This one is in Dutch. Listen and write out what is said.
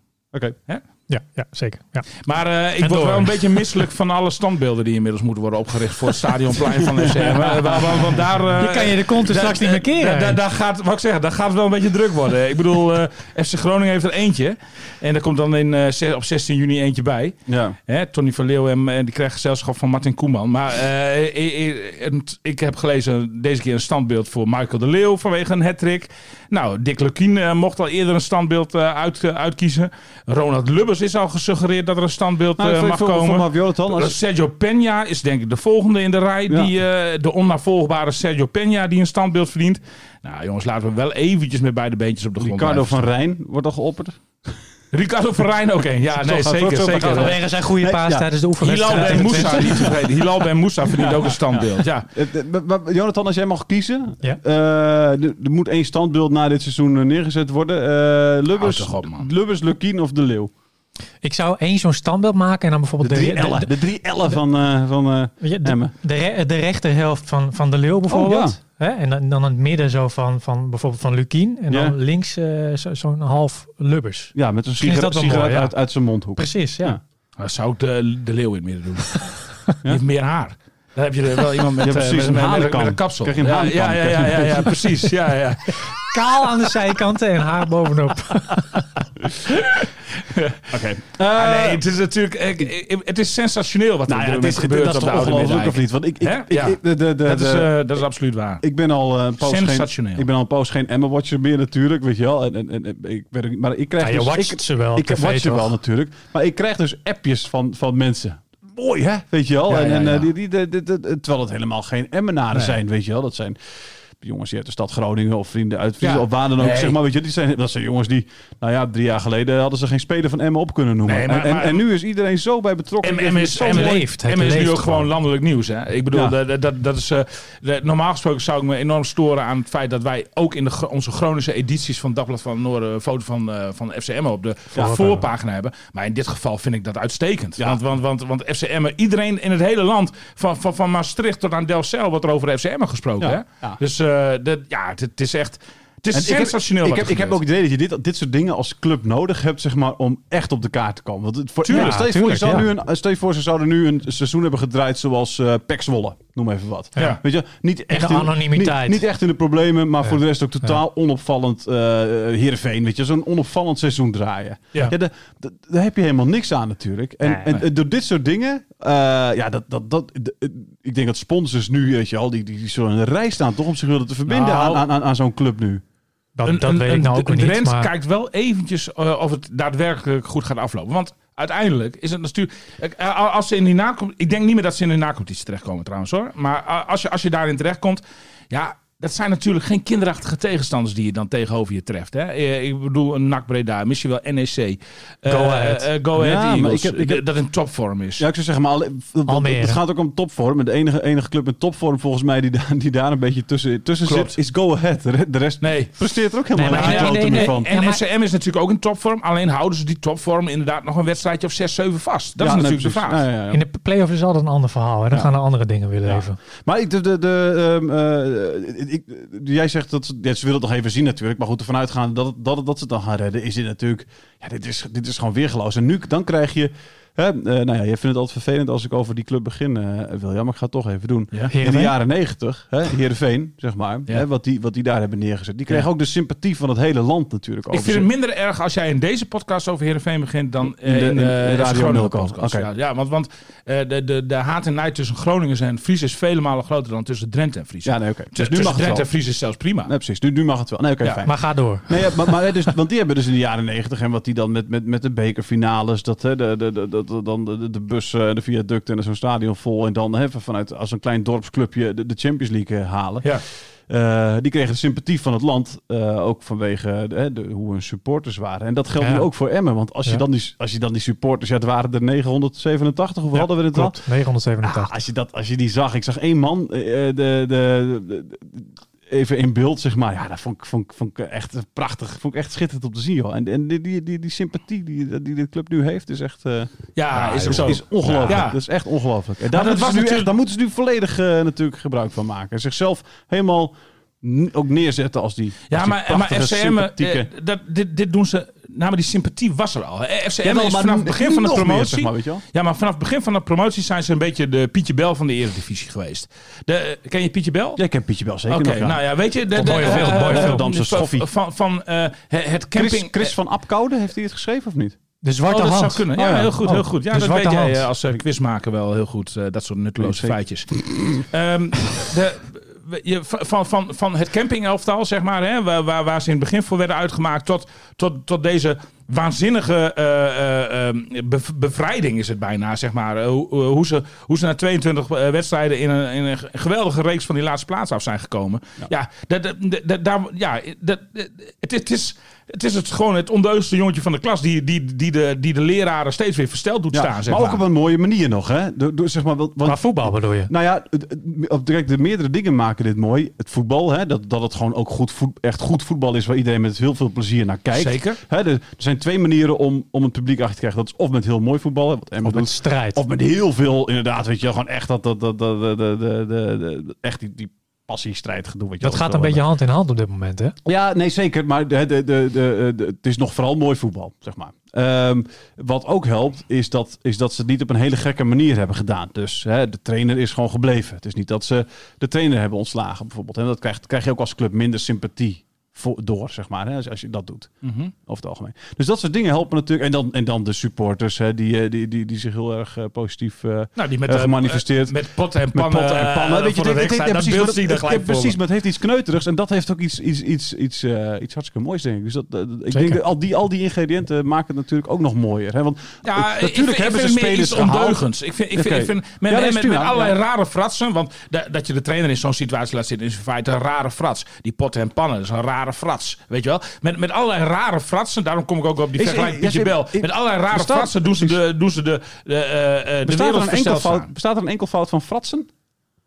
Oké. Ja, ja zeker. Ja. Maar eh, ik En word door. wel een beetje misselijk van alle standbeelden die inmiddels moeten worden opgericht voor het stadionplein van FCM. Eh, wa- wa- wa- Want daar... eh, Je kan je de kont er da- straks niet meer keren. da- da- Daar gaat, wat ik zeg, daar gaat het wel een beetje druk worden. Ik bedoel, eh, FC Groningen heeft er eentje. En er komt dan in, eh, zes- op 16 juni eentje bij. Ja. Hè, Tony van Leeuwen en die krijgt gezelschap van Martin Koeman. Maar eh, eh, eh, en t- ik heb gelezen deze keer een standbeeld voor Michael de Leeuw vanwege een hattrick. Nou, Dick Lukien eh, mocht al eerder een standbeeld eh, uit, eh, uitkiezen. Ronald Lubbers is al gesuggereerd dat er een standbeeld Nou, eh, mag komen. Jonathan, Eh, Sergio Peña is denk ik de volgende in de rij. Ja. Die, eh, de onnavolgbare Sergio Peña die een standbeeld verdient. Nou jongens, laten we wel eventjes met beide beentjes op de grond Ricardo blijven van Rijn wordt al geopperd. staan. Ricardo van Rijn ook een. Ja, nee, gaat het zeker. ook zeker. wel. Vanwege zijn goede paas ja. tijdens de Hilal oefenwedstrijd. Ben Moussa, niet tevreden. Hilal Ben Moussa verdient ook een standbeeld. Ja. Eh, eh, maar- maar Jonathan, als jij mag kiezen. Ja. eh, er er moet één standbeeld na dit seizoen eh, neergezet worden. Eh, Lubbers, Houd toch op, man. Lubbers, Lukien of De Leeuw? Ik zou één zo'n standbeeld maken en dan bijvoorbeeld de, de, De drie ellen van, eh van eh, Weet je, de, Emmen. de, re- de rechterhelft van, van de leeuw Oh, bijvoorbeeld. Hè? En dan, dan in het midden zo van, van bijvoorbeeld van Lukien. En Ja. dan links eh, zo- zo'n half lubbers. Ja, met een Misschien is sigaret, dat wel mooi, sigaret ja. uit, uit zijn mondhoek. Precies, ja. Ja. Dan zou ik de, de leeuw in het midden doen. Die heeft meer haar. Dan heb je er wel iemand met, Ja, eh, precies, met, een met- met- hanenkam. met een kapsel. Krijg je een ja, hanenkam, ja, ja, krijg je ja, een ja, ja, precies. Ja, ja. Kaal aan de zijkanten en haar bovenop. Oké. Eh, Ah, nee, het is natuurlijk... eh, eh, Het is sensationeel wat er Nou ja, op dit dit is, moment dit, dat gebeurt is op de toch Oude ongelooflijk Middijk. of niet? Want ik, ik, Hè? ik, Ja. ik- de, de, de, Dat is, de- eh, dat is absoluut waar. Ik ben al eh, een poos Sensationeel. Geen, ik ben al een poos geen Emma Watcher meer natuurlijk, weet je wel. En, en, en- en ik weet ook niet- maar ik krijg Ja, je dus, watcht ik, ze wel op Ik tv, watch ze toch? wel natuurlijk, maar ik krijg dus appjes van, van mensen. Mooi hè, weet je wel. Ja, en, ja, en, ja. eh, Die, die, die- die- die- terwijl het helemaal geen Emmenaren Nee. zijn, weet je wel. Dat zijn jongens die uit de stad Groningen of vrienden uit Friesland Ja. of waar dan ook, Nee. zeg maar, weet je, die zijn, dat zijn jongens die, nou ja, drie jaar geleden hadden ze geen speler van Emmen op kunnen noemen. Nee, maar- en, en, maar- en nu is iedereen zo bij betrokken. dus En Ik en vind is, het en zo het mooi. leeft, het en is nu leeft ook gewoon gewoon. landelijk nieuws. Hè? Ik bedoel, Ja. dat, dat, dat is, eh, de- normaal gesproken zou ik me enorm storen aan het feit dat wij ook in de, Gro- onze Groningse edities van Dagblad van het Noorden een foto van, eh, van FCM op de voorpagina hebben. Maar in dit geval vind ik dat uitstekend. Want, want, want, want FCM, eh, iedereen in het hele land, van, van, van Maastricht tot aan Delcel, wordt er over FCM gesproken. Ja. Hè? Dus eh, dat, ja, het, het is echt. Het Het En is ik heb- sensationeel Ik wat heb, er ik heb ook het idee dat je dit, dit soort dingen als club nodig hebt, zeg maar, om echt op de kaart te komen. Want het, voor, Tuurlijk, ja, stel, je voor, tuurlijk, je zou ja. nu een, stel je voor, ze zouden nu een seizoen hebben gedraaid zoals eh Pek Zwolle. Noem even wat. Ja. Weet je, niet echt de anonimiteit. Niet, niet echt in de problemen, maar voor de rest ook totaal onopvallend eh Heerenveen. Weet je, zo'n onopvallend seizoen draaien. Ja. daar- daar- daar heb je helemaal niks aan natuurlijk. En, Nee, en nee. eh, door dit soort dingen, eh, ja, dat, dat, dat, d- eh, ik denk dat sponsors nu, weet je al, die, die, die zullen in de rij staan toch om zich willen te verbinden Nou. aan, aan, aan, aan zo'n club nu. Dat, dat weet ik nou ook de weer niet. Drent Maar kijkt wel eventjes eh, of het daadwerkelijk goed gaat aflopen. Want uiteindelijk is het natuurlijk... eh, als ze in die nakom, ik denk niet meer dat ze in de nacompetitie terechtkomen trouwens hoor. Maar eh, als, je, als je daarin terechtkomt... Ja, dat zijn natuurlijk geen kinderachtige tegenstanders die je dan tegenover je treft. Hè? Eh, Ik bedoel een NAC Breda, misschien wel NEC. eh, Go Ahead. eh, go Ja, ahead maar Eagles, ik heb- ik heb- eh, dat in topvorm is. Ja, ik zou zeggen, maar alle- v- want Almere. het gaat ook om topvorm. En De enige, enige club met topvorm volgens mij die daar, die daar een beetje tussen, tussen Klopt. zit, is Go Ahead. De re- De rest Nee. presteert er ook helemaal Nee, nee, maar geen ja, klote nee, meer nee. van. En Ja, maar- NSM is natuurlijk ook in topvorm. Alleen houden ze die topvorm inderdaad nog een wedstrijdje of 6, 7 vast. Dat Ja, is nee, natuurlijk de precies. vraag. Ja, ja, ja. in de play-off is altijd een ander verhaal. En dan gaan er andere dingen weer leven. Maar ik, de, de, de, ehm, eh, ik, jij zegt dat ze, ja, ze willen het nog even zien natuurlijk. Maar goed, ervan uitgaan dat, het- dat, het- dat ze het dan gaan redden, is dit natuurlijk... Ja, dit is, dit is gewoon weergeloos. En nu, dan krijg je... Hè, eh, nou ja, je vindt het altijd vervelend als ik over die club begin, eh William. Maar ik ga het toch even doen. Ja. In de Heerenveen? jaren negentig, hè, Heerenveen, zeg maar. Ja. Hè, wat, die, wat die daar hebben neergezet. Die kregen ook de sympathie van het hele land natuurlijk over Ik vind het zich. minder erg als jij in deze podcast over Heerenveen begint dan eh, In in de- de, in de Radio Groningen Nulko. podcast. Oké. Ja, ja, want, want eh, de, de, de haat en nijd tussen Groningers en Fries is vele malen groter dan tussen Drenthe en Fries. Ja, nee, oké. Dus Dus nu mag het Drenthe wel. en Fries is zelfs prima. Nee, precies. Nu, nu mag het wel. Nee, oké, Ja, fijn. Maar ga door. Nee, ja, maar, maar hè, dus, want die hebben dus in de jaren negentig en wat die dan met, met, met de bekerfinales, dat hè, de, de, de, de, de- dan de, de bussen, en de viaducten en zo'n stadion vol en dan hè, vanuit als een klein dorpsclubje de, de Champions League eh, halen. Ja. Eh, die kregen de sympathie van het land, eh, ook vanwege eh, de, de- hoe hun supporters waren. En dat geldt Ja. nu ook voor Emmen, want als, je Ja. dan die, als je dan die supporters, ja, het waren er 987, hoeveel hadden we het dan? Klopt, 987. Ah, als, je dat, als je die zag, ik zag één man eh, de, de, de- de- even in beeld, zeg maar. Ja, dat vond ik, vond, ik- vond ik echt prachtig. Vond ik echt schitterend om te zien, joh. En, en die, die, die, die sympathie die, die de club nu heeft, is echt, eh, Ja, is ook zo. is ongelooflijk. Ja. Dat is echt ongelooflijk. En dat daar, moeten was ze nu echt, natuurlijk- daar moeten ze nu volledig eh, natuurlijk gebruik van maken. Zichzelf helemaal n- ook neerzetten als die als Ja, die maar, maar prachtige, FCM, sympathieke... eh, dat, dit, dit doen ze... Nou, maar die sympathie was er al. Eh, FCM Jawel, is maar vanaf het nu- begin van de nog meer, promotie... zeg maar, weet je wel. Ja, maar vanaf het begin van de promotie zijn ze een beetje de Pietje Bel van de Eredivisie geweest. De, eh, ken je Pietje Bel? Ja, ik heb Pietje wel zeker Oké, nog, ja. nou ja, weet je... De, Komt mooi veel, eh, mooi eh, veel. Rotterdamse van- schoffie. Van, van eh, het het Chris, camping... eh, Chris van Apkoude, heeft hij het geschreven of niet? De zwarte Oh, dat hand. zou kunnen. Ja, Oh ja. heel goed, Oh, heel goed. Ja, de dat weet zwarte jij hand. eh, als eh, quizmaker wel heel goed. eh, dat soort nutteloze Nee, feitjes. Ehm, de, we- je, van, van, van het campingelftal, zeg maar, hè, waar, waar, waar ze in het begin voor werden uitgemaakt... tot, tot, tot deze waanzinnige eh, eh, eh, bev- bevrijding is het bijna, zeg maar. Eh, hoe, eh, hoe, ze, hoe ze na 22 wedstrijden in een, in een geweldige reeks van die laatste plaats af zijn gekomen. Ja, dat, dat, dat- daar, ja dat, dat- het, het is... Het is het, gewoon het ondeugste jongetje van de klas die, die, die, de, die de leraren steeds weer versteld doet staan. Zeg maar maar ook op een mooie manier nog, hè? Door, door, zeg maar, want- want- Qua voetbal bedoel je? Nou ja, het- het- op- kijk, de meerdere dingen maken dit mooi. Het voetbal, hè, dat, dat het gewoon ook goed voet, echt goed voetbal is waar iedereen met heel veel plezier naar kijkt. Zeker. Hè, er, er zijn twee manieren om, om het publiek achter te krijgen. Dat is of met heel mooi voetbal, hè, wat Emma Of met doet, strijd. of met heel veel, inderdaad, weet je wel, gewoon echt dat, dat, dat, dat, dat, dat- dat- dat- dat- echt die, die passiestrijd gedoe. Weet je Dat wel, gaat een wel beetje hand in hand op dit moment, hè? ja, nee, zeker. Maar de, de, de, de, de- het is nog vooral mooi voetbal, zeg maar. Ehm, wat ook helpt, is dat, is dat ze het niet op een hele gekke manier hebben gedaan. Dus hè, de trainer is gewoon gebleven. Het is niet dat ze de trainer hebben ontslagen, bijvoorbeeld. En dat krijgt, krijg je ook als club minder sympathie voor, door, zeg maar, hè, als, als je dat doet. Mhm. Over het algemeen. Dus dat soort dingen helpen natuurlijk. En dan, en dan de supporters, hè, die, eh, die, die, die zich heel erg eh, positief eh, Nou, die met, eh, eh, gemanifesteerd. eh, met potten en Met pannen. potten en pannen. eh, Weet je, voor dit, de dit, dit, wedstrijd. ja, Dat precies, beeld zie je maar dat- er ja, gelijk voor precies, me. maar het heeft iets kneuterigs. En dat heeft ook iets, iets, iets, iets, eh, iets hartstikke moois, denk ik. Dus dat, dat- ik denk dat al die, al die ingrediënten maken het natuurlijk ook nog mooier. Hè? Want eh, Ja, ik- natuurlijk ik, hebben ik ze vind het meer spelers iets gehaald. ondeugends. Ik vind, ik vind, Oké. ik vind Ja, met, dat is met, met prima, allerlei ja. rare fratsen. Want da- dat je de trainer in zo'n situatie laat zitten is in feite een rare frats. Die potten en pannen, dat is een rare frats. Weet je wel? Met, met allerlei rare fratsen, daarom kom ik ook op die Is- vergelijking is- met je bel. is- Met allerlei rare bestaat- fratsen doen ze de, doen ze de, de, eh, eh, de Bestaat er, wereld een enkel versteld fout, staan. bestaat er een enkel fout van fratsen?